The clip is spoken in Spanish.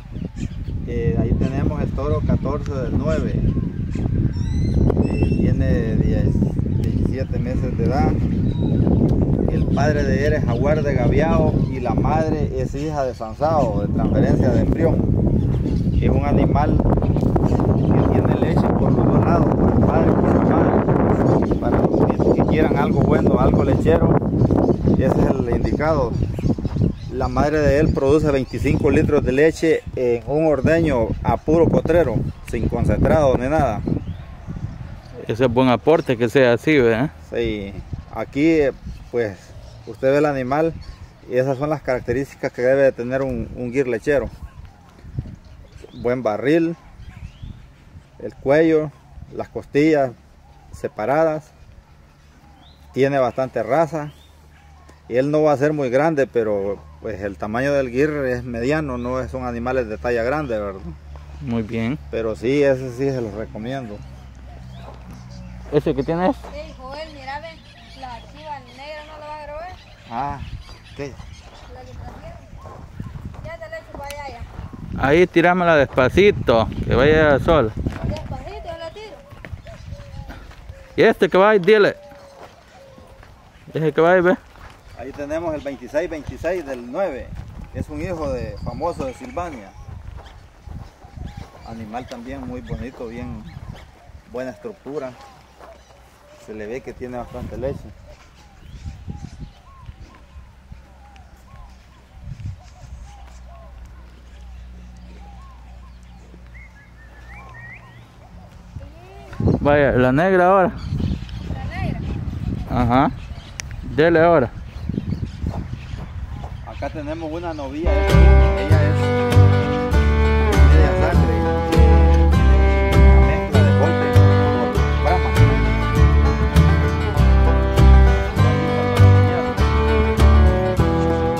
Ahí tenemos el toro 14 del 9. Eh, tiene 10 17 meses de edad. El padre de él es jaguar de Gaviao y la madre es hija de Sansao, de transferencia de embrión. Es un animal que tiene leche por los dos lados, por el padre y por la madre. Para los que quieran algo bueno, algo lechero, ese es el indicado. La madre de él produce 25 litros de leche en un ordeño a puro potrero, sin concentrado ni nada. Ese es buen aporte que sea así, ¿verdad? Sí, aquí pues usted ve el animal y esas son las características que debe de tener un, un guir lechero. Buen barril, el cuello, las costillas separadas, tiene bastante raza y él no va a ser muy grande, pero pues el tamaño del guir es mediano, no son animales de talla grande, ¿verdad? Muy bien. Pero sí, ese sí se los recomiendo. ¿Ese que tienes? Ey, Joel, mira, ven, la chiva negra no la va a grabar. Ah, ¿qué? La que. Ya te la echo para allá, Ahí tirámela despacito, que vaya al sol. Despacito, yo la tiro. Y este que va ahí, dile. Ese que va ahí, ve. Ahí tenemos el 26-26 del 9. Es un hijo de famoso de Silvania. Animal también muy bonito, bien buena estructura. Se le ve que tiene bastante leche. Vaya, la negra ahora. La negra. Ajá. Dele ahora. Acá tenemos una novia. Ella es media sangre. Tiene una mezcla de golpe por Brahma.